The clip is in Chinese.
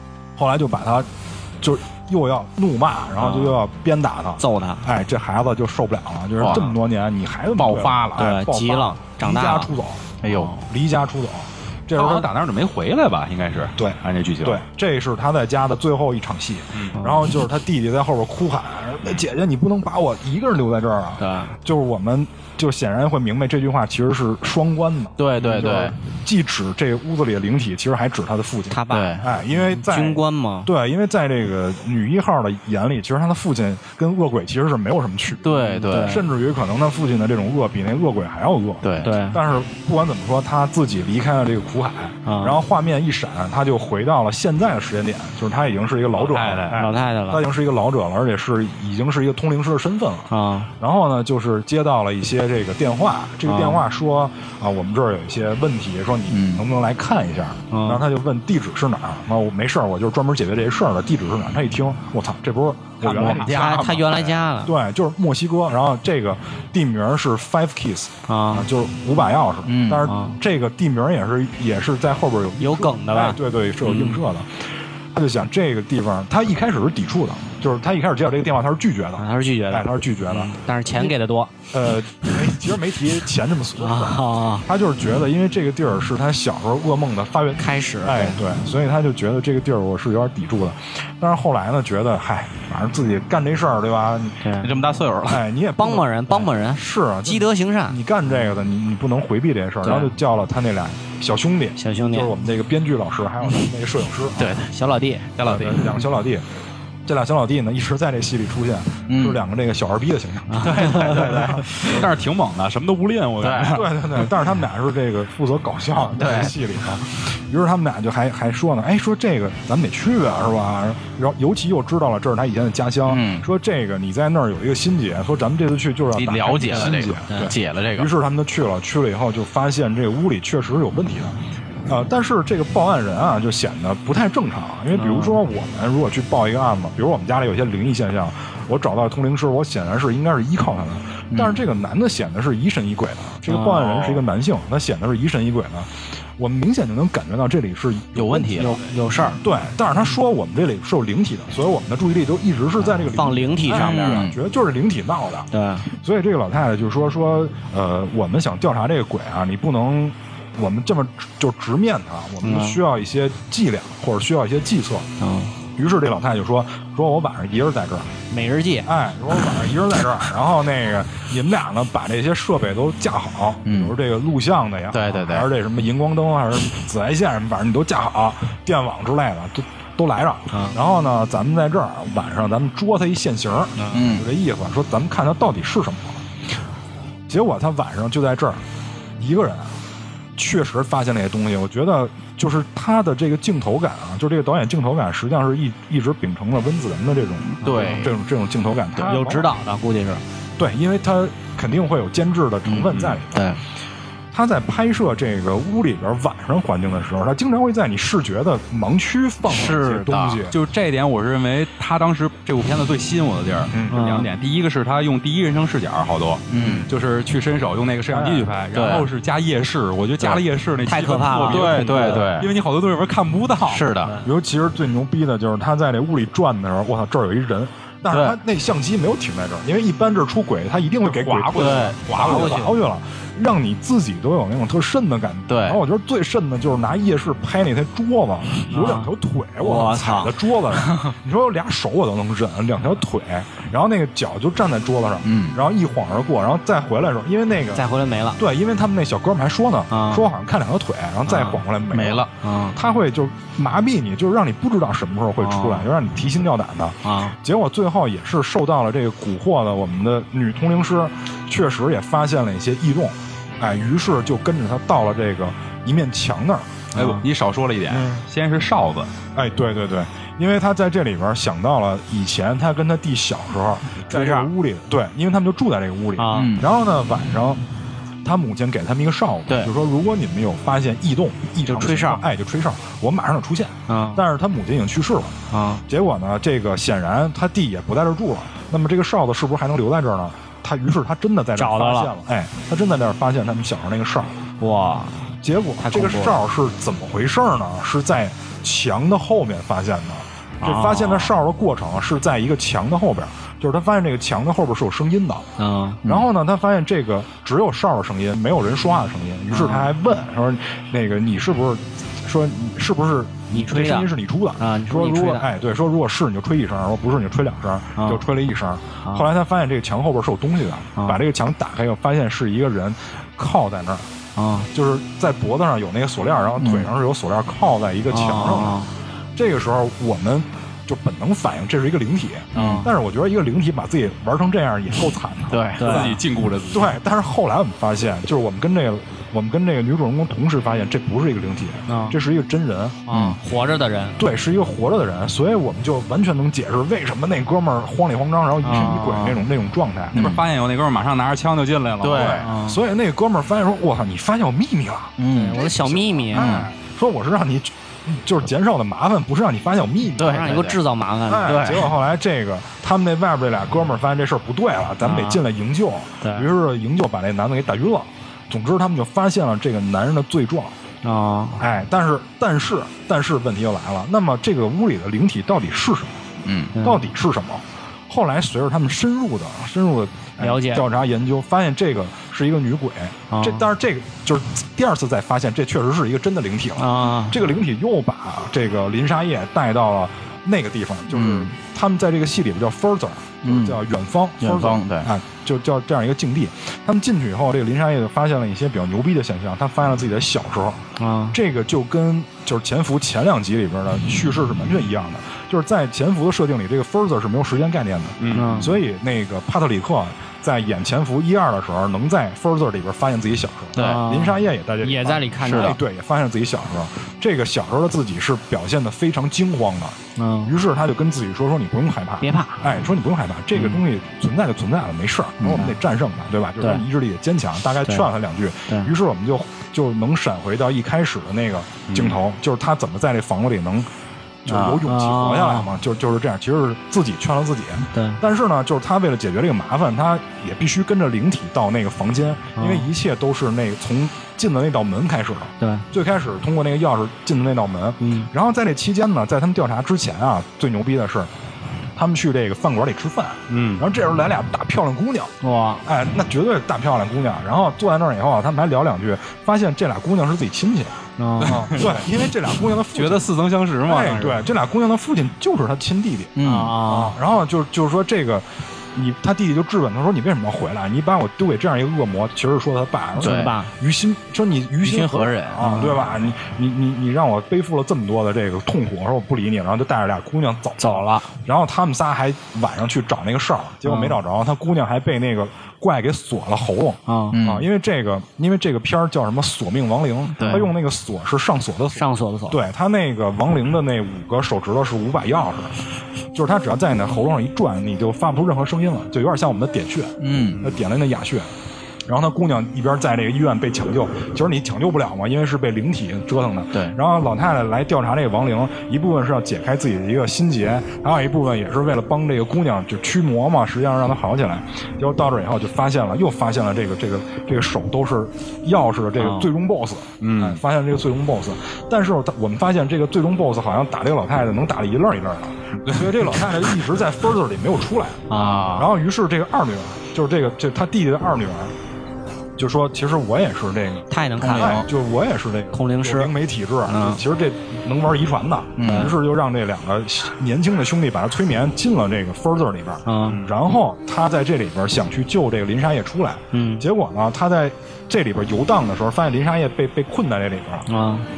后来就把他就又要怒骂，然后就又要鞭打他。揍他哎，这孩子就受不了了，就是这么多年你孩子爆发了对急了长大了离家出走，哎呦，离家出走。这时候他打那儿就没回来吧？应该是对按这剧情对，这是他在家的最后一场戏。然后就是他弟弟在后边哭喊：“嗯姐姐，你不能把我一个人留在这儿啊！”对，就是我们就显然会明白这句话其实是双关的。对对对，既指这屋子里的灵体，其实还指他的父亲。他爸。哎，因为在军官嘛，对，因为在这个女一号的眼里，其实他的父亲跟恶鬼其实是没有什么区别。对对。甚至于可能他父亲的这种恶比那恶鬼还要恶。对。对但是不管怎么说，他自己离开了这个苦海，啊。然后画面一闪，他就回到了现在的时间点，就是他已经是一个老者老太太了，哎。老太太了。他已经是一个老者了，而且是已经是一个通灵师的身份了。啊。然后呢，就是接到了一些这个电话，这个啊电话说啊，我们这儿有一些问题，说你嗯能不能来看一下？嗯然后他就问地址是哪儿？那我没事儿，我就是专门解决这些事儿的。地址是哪儿？他一听，我操，这不是我原来他家他他原来家了对，就是墨西哥。然后这个地名是 Five Keys 啊就是五把钥匙。嗯但是啊这个地名也是也是在后边有有梗的吧哎对对，是有映射的。他就想这个地方，他一开始是抵触的，就是他一开始接到这个电话，他是拒绝的，啊他是拒绝哎，的，他是拒绝的。但是钱给的多呃，没其实没提钱这么俗他就是觉得，因为这个地儿是他小时候噩梦的发源开始哎，对，所以他就觉得这个地儿我是有点抵触的。但是后来呢，觉得嗨，反正自己干这事儿，对吧？你对，这么大岁数了，哎，你也帮帮人，帮帮人，是啊，积德行善，你干这个的，你你不能回避这些事儿。然后就叫了他那俩小兄弟，小兄弟就是我们那个编剧老师，还有那个摄影师，对，小老弟，小老弟，两个小老弟。这俩小老弟呢，一直在这戏里出现，就是两个这个小二逼的形象。对对对对，但是挺猛的，什么都不练，我感觉。对对对，但是他们俩是这个负责搞笑，在对戏里头。于是他们俩就还还说呢，哎，说这个咱们得去啊，是吧？然后尤其又知道了这是他以前的家乡，嗯说这个你在那儿有一个心结，说咱们这次去就是要了解了心结这个，对。解了这个，于是他们就去了，去了以后就发现这个屋里确实是有问题的。呃，但是这个报案人啊，就显得不太正常，因为比如说我们如果去报一个案子，比如我们家里有些灵异现象，我找到通灵师，我显然是应该是依靠他的。但是这个男的显得是疑神疑鬼的，这个报案人是一个男性，他显得是疑神疑鬼的。我们明显就能感觉到这里是有问题有有事儿，对，但是他说我们这里是有灵体的，所以我们的注意力都一直是在这个放灵体上面哎嗯觉得就是灵体闹的。对，所以这个老太太就说说，呃，我们想调查这个鬼啊，你不能我们这么就直面它，我们嗯。需要一些伎俩或者需要一些计策。嗯，于是这老太太就说，说我晚上一人在这儿，美日记，哎，说我晚上一人在这儿，然后那个你们俩呢，把这些设备都架好，比嗯如这个录像的呀，对对对。还是这什么荧光灯，还是紫外线什么，反正你都架好，电网之类的都都来着。嗯。然后呢，咱们在这儿晚上咱们捉他一现行，嗯。就这意思，说咱们看他到底是什么。结果他晚上就在这儿一个人，确实发现了一些东西。我觉得就是他的这个镜头感啊，就是这个导演镜头感，实际上是一一直秉承了温子仁的这种对这种这种镜头感。他有指导的，估计是，对，因为他肯定会有监制的成分在里头。对，他在拍摄这个屋里边晚上环境的时候，他经常会在你视觉的盲区放上一些东西。就是这一点，我是认为他当时这部片子最吸引我的地儿，嗯。是两点。第一个是他用第一人称视角，好多，嗯，就是去伸手用那个摄像机去拍，对。然后是加夜视，我觉得加了夜视那太可怕了。对对对。因为你好多地方看不到。是的，尤其是最牛逼的就是他在这屋里转的时候，我操，这儿有一人，但是他那相机没有停在这儿，因为一般这儿出轨，他一定会给刮过去。对划过去，划过去划过去了，让你自己都有那种特瘆的感。觉。对。然后我觉得最瘆的就是拿夜视拍那台桌子，有两条腿，我我操。踩在桌子上，你说有俩手我都能忍，两条腿，然后那个脚就站在桌子上，嗯。然后一晃而过，然后再回来的时候，因为那个再回来没了，对，因为他们那小哥们还说呢，啊。说好像看两条腿，然后再晃过来没没了，啊。他会就麻痹你，就是让你不知道什么时候会出来，哦就让你提心吊胆的。啊，结果最后也是受到了这个蛊惑的，我们的女通灵师确实也发现了一些异动，哎，于是就跟着他到了这个一面墙那儿。哎，不你少说了一点嗯，先是哨子，哎，对对对，因为他在这里边想到了以前他跟他弟小时候在这个屋里，对，因为他们就住在这个屋里。啊嗯然后呢，晚上他母亲给他们一个哨子，就说如果你们有发现异动、异常就吹哨哎，就吹哨，我马上就出现。啊但是他母亲已经去世了，啊结果呢，这个显然他弟也不在这儿住了。那么这个哨子是不是还能留在这儿呢？他于是他真的在这儿发现了，哎，他真的在这儿发现他们小时候那个哨。哇，结果这个哨是怎么回事呢？是在墙的后面发现的。这哦发现的哨的过程是在一个墙的后边，就是他发现这个墙的后边是有声音的。嗯然后呢，他发现这个只有哨的声音，没有人说话的声音。于是他还问说：“那个你是不是说你是不是你吹的声音是你出的啊你说如果哎对，说如果是你就吹一声，说不是你就吹两声，啊。就吹了一声。后来他发现这个墙后边是有东西的，啊。把这个墙打开以后，发现是一个人靠在那儿，啊，就是在脖子上有那个锁链，然后腿上是有锁链靠在一个墙上的。啊。这个时候我们就本能反应这是一个灵体，嗯。但是我觉得一个灵体把自己玩成这样也够惨的。对对自己禁锢着自己。对，但是后来我们发现，就是我们跟这个我们跟这个女主人公同时发现，这不是一个灵体，嗯。这是一个真人。嗯，活着的人。对，是一个活着的人，所以我们就完全能解释为什么那哥们儿慌里慌张，然后疑神疑鬼啊那种、那种状态。那边发现有那哥们儿马上拿着枪就进来了，对啊所以那哥们儿发现说：“我靠，你发现我秘密了！嗯。我的小秘密，嗯，说我是让你就是减少的麻烦，不是让你发现有秘密。”对让你给我制造麻烦对结果后来这个他们那外边这俩哥们儿发现这事儿不对了，咱们得进来营救。对于是营救把那男的给打晕了。总之，他们就发现了这个男人的罪状。啊哎，但是但是但是问题又来了，那么这个屋里的灵体到底是什么？嗯到底是什么？后来随着他们深入的、深入的哎了解调查研究，发现这个是一个女鬼。啊这但是这个就是第二次再发现，这确实是一个真的灵体了。啊这个灵体又把这个林沙叶带到了那个地方，就是嗯他们在这个戏里边叫 further，、嗯叫远方，远方对啊，就叫这样一个境地。他们进去以后，这个林沙叶就发现了一些比较牛逼的现象，他发现了自己的小时候，啊这个就跟就是潜伏前两集里边的叙事是完全一样的，就是在潜伏的设定里，这个 further 是没有时间概念的，嗯所以那个帕特里克在演潜伏一二的时候，能在 further 里边发现自己小时候，对。啊。林沙叶也在这里也在里看是的着哎，对，也发现自己小时候，这个小时候的自己是表现的非常惊慌的，嗯。于是他就跟自己说说你不用害怕，别怕。哎，说你不用害怕，这个东西存在就存在了，没事儿，我们得战胜它，对吧？就是他意志力也坚强，大概劝了他两句，于是我们就就能闪回到一开始的那个镜头，就是他怎么在这房子里能就是有勇气活下来嘛，就就是这样，其实是自己劝了自己。对但是呢，就是他为了解决这个麻烦，他也必须跟着灵体到那个房间，因为一切都是那个从进的那道门开始的。对最开始通过那个钥匙进的那道门，嗯，然后在这期间呢，在他们调查之前啊，最牛逼的是，他们去这个饭馆里吃饭，嗯然后这时候来俩大漂亮姑娘，哇哎，那绝对是大漂亮姑娘。然后坐在那儿以后啊，他们还聊两句，发现这俩姑娘是自己亲戚，啊 对，因为这俩姑娘的父亲觉得似曾相识嘛？哎，对，这俩姑娘的父亲就是他亲弟弟嗯啊然后就就是说这个。你他弟弟就质问他说：“你为什么要回来？你把我丢给这样一个恶魔。”其实是说他爸，说对他爸于心说你于于心何何忍啊？对吧？你你你你让我背负了这么多的这个痛苦，我说我不理你，然后就带着俩姑娘走走了，然后他们仨还晚上去找那个哨儿，结果没找着，他姑娘还被那个怪给锁了喉咙。啊嗯。啊！因为这个，因为这个片儿叫什么“索命亡灵”，他用那个锁是上锁的锁，上锁的锁，对他那个亡灵的那五个手指头是五把钥匙，就是他只要在你的喉咙上一转，你就发不出任何声音了，就有点像我们的点穴，嗯。他点了那哑穴。然后他姑娘一边在这个医院被抢救，其实你抢救不了嘛，因为是被灵体折腾的。对然后老太太来调查这个亡灵，一部分是要解开自己的一个心结，还有一部分也是为了帮这个姑娘就驱魔嘛，实际上让她好起来。结果到这儿以后就发现了，又发现了这个这个这个手都是钥匙的这个哦最终 BOSS，嗯哎发现这个最终 BOSS，但是他我们发现这个最终 BOSS 好像打这个老太太能打得一愣一愣的，所以这个老太太一直在 further 里没有出来。啊然后于是这个二女儿，就是这个这他弟弟的二女儿，就说其实我也是这个。太能看哎了，就是我也是这个通灵师有灵媒体质，嗯其实这能玩遗传的，嗯于是就让这两个年轻的兄弟把他催眠进了这个 further 里边，嗯然后他在这里边想去救这个林沙叶出来，嗯结果呢，他在这里边游荡的时候，发现林沙叶被被困在这里边了，啊